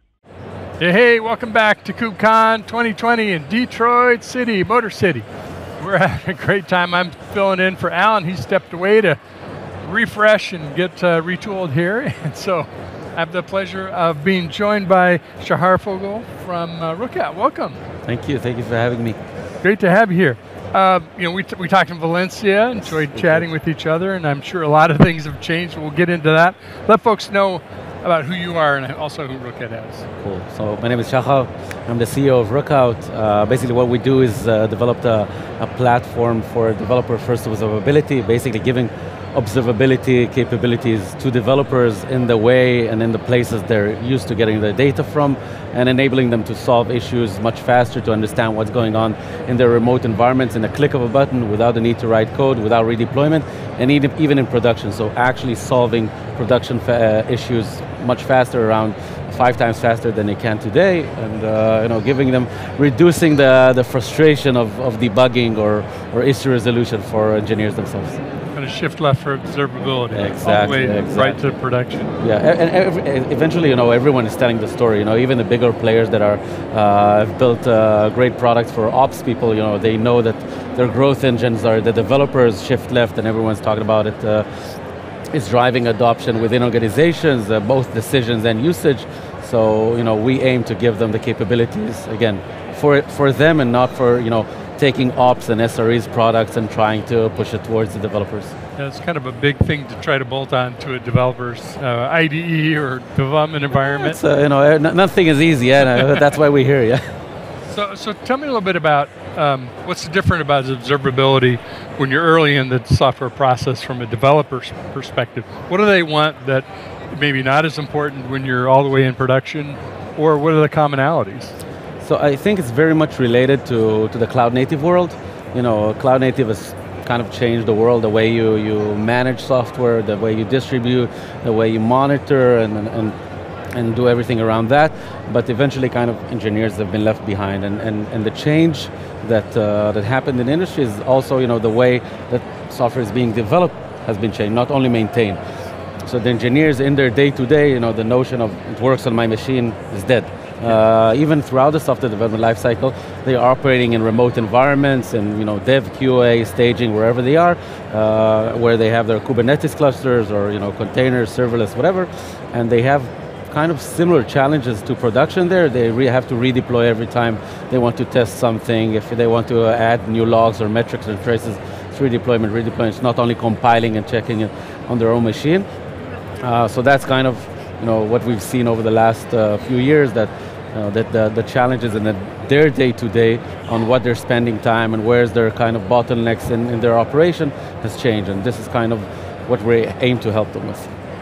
Hey, hey, welcome back to KubeCon 2020 in Detroit City, Motor City. We're having a great time. I'm filling in for Alan. He stepped away to refresh and get uh, retooled here. And so I have the pleasure of being joined by Shahar Fogel from uh, Rookout. Welcome. Thank you, thank you for having me. Great to have you here. Uh, you know, we, we talked in Valencia, enjoyed chatting with each other, and I'm sure a lot of things have changed. We'll get into that. Let folks know about who you are and also who Rookout is. Cool. So my name is Shahar. I'm the CEO of Rookout. Uh, basically, what we do is uh, developed a, a platform for developer first observability, basically giving observability capabilities to developers in the way and in the places they're used to getting their data from and enabling them to solve issues much faster to understand what's going on in their remote environments in a click of a button without the need to write code, without redeployment, and even in production. So actually solving production uh, issues much faster around five times faster than they can today, and uh, you know, giving them, reducing the, the frustration of, of debugging or, or issue resolution for engineers themselves. Of shift left for observability, exactly, all the way exactly. right to production. Yeah, and every, eventually, you know, everyone is telling the story. You know, even the bigger players that are uh, have built uh, great products for ops people. You know, they know that their growth engines are the developers shift left, and everyone's talking about it. Uh, is driving adoption within organizations, uh, both decisions and usage. So you know, we aim to give them the capabilities again for for them and not for you know taking ops and SREs products and trying to push it towards the developers. Yeah, it's kind of a big thing to try to bolt on to a developer's uh, IDE or development environment. Uh, you know, nothing is easy, yeah, that's why we're here, yeah. So, so tell me a little bit about um, what's different about observability when you're early in the software process from a developer's perspective. What do they want that maybe not as important when you're all the way in production, or what are the commonalities? So I think it's very much related to, to the cloud native world. You know, cloud native has kind of changed the world, the way you, you manage software, the way you distribute, the way you monitor and, and, and do everything around that. But eventually kind of engineers have been left behind and, and, and the change that, uh, that happened in industry is also you know, the way that software is being developed has been changed, not only maintained. So the engineers in their day-to-day, -day, you know, the notion of it works on my machine is dead. Uh, even throughout the software development lifecycle, they are operating in remote environments and you know, dev, QA, staging, wherever they are, uh, where they have their Kubernetes clusters or you know, containers, serverless, whatever, and they have kind of similar challenges to production there. They really have to redeploy every time they want to test something, if they want to add new logs or metrics or traces, it's redeployment, redeployment. It's not only compiling and checking it on their own machine. Uh, so that's kind of you know, what we've seen over the last uh, few years that uh, that the, the challenges and their day-to-day -day on what they're spending time and where's their kind of bottlenecks in, in their operation has changed and this is kind of what we aim to help them with.